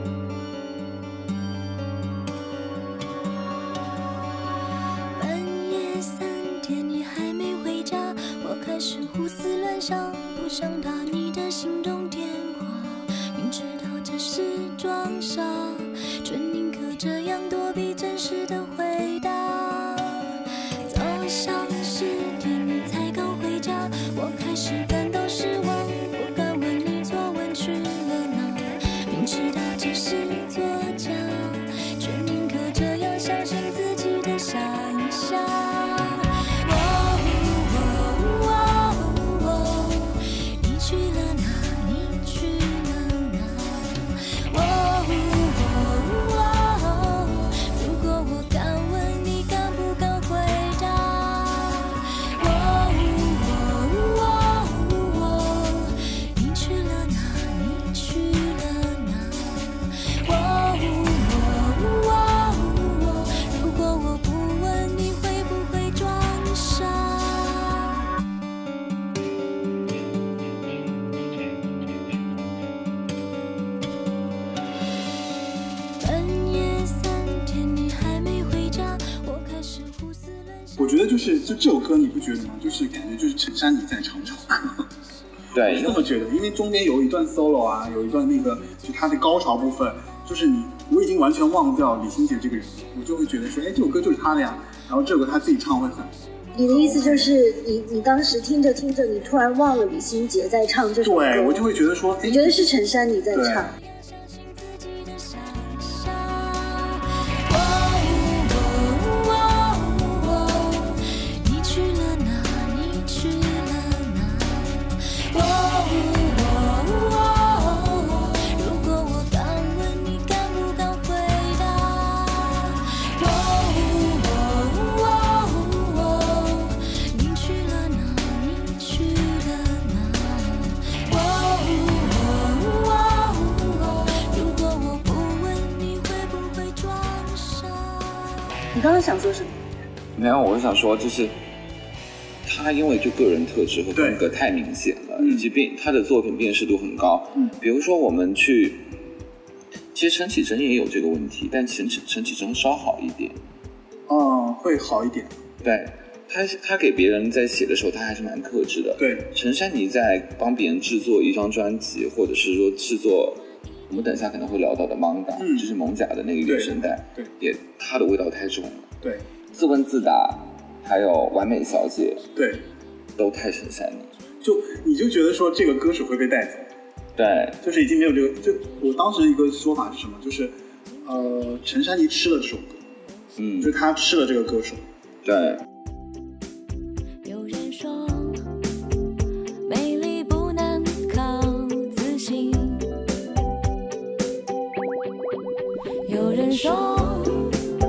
半夜三点，你还没回家，我开始胡思乱想，不想打你的心动电话。明知道这是装傻，却宁可这样躲避真实的回答。早上十点，你才刚回家，我开始感到失望，不敢问你昨晚去了哪。明知道这是作假，却宁可这样相信自己的想象。哦哦哦哦你去了哪？你去了哪？哦哦哦如果我敢问你，敢不敢回答？哦哦哦你去了哪？你去了哪？哦哦觉得就是就这首歌，你不觉得吗？就是感觉就是陈珊妮在唱这首歌，我对，是因这为么觉得，因为中间有一段 solo 啊，有一段那个就他的高潮部分，就是你我已经完全忘掉李心洁这个人，我就会觉得说，哎，这首歌就是他的呀。然后这首歌他自己唱会很你的意思就是你你当时听着听着，你突然忘了李心洁在唱这首歌，对我就会觉得说，哎你，觉得是陈珊妮在对唱，要相信自己的想象。哦哦哦哦，你去了哪？你去了哪？哦哦哦哦，如果我敢问你敢不敢回答？哦哦哦哦，你去了哪？你去了哪？哦哦哦哦！如果我不问，你会不会装傻？你刚刚想说什么？没有，我是想说，就是他因为就个人特质和对风格太明显了，嗯以及辨他的作品辨识度很高。嗯，比如说我们去，其实陈绮贞也有这个问题，但陈陈陈绮贞稍好一点。嗯，会好一点。对，他他给别人在写的时候，他还是蛮克制的。，对，陈珊妮在帮别人制作一张专辑，或者是说制作，我们等一下可能会聊到的 manga，、嗯就是蒙甲的那个原声带，对也他的味道太重了。对自问自答，还有完美小姐，对，都太陈珊妮。就你就觉得说这个歌手会被带走，对，就是已经没有这个。就我当时一个说法是什么？就是呃，陈珊妮吃了这首歌，嗯就是，她吃了这个歌手。对，有人说，美丽不能靠自信。有人说，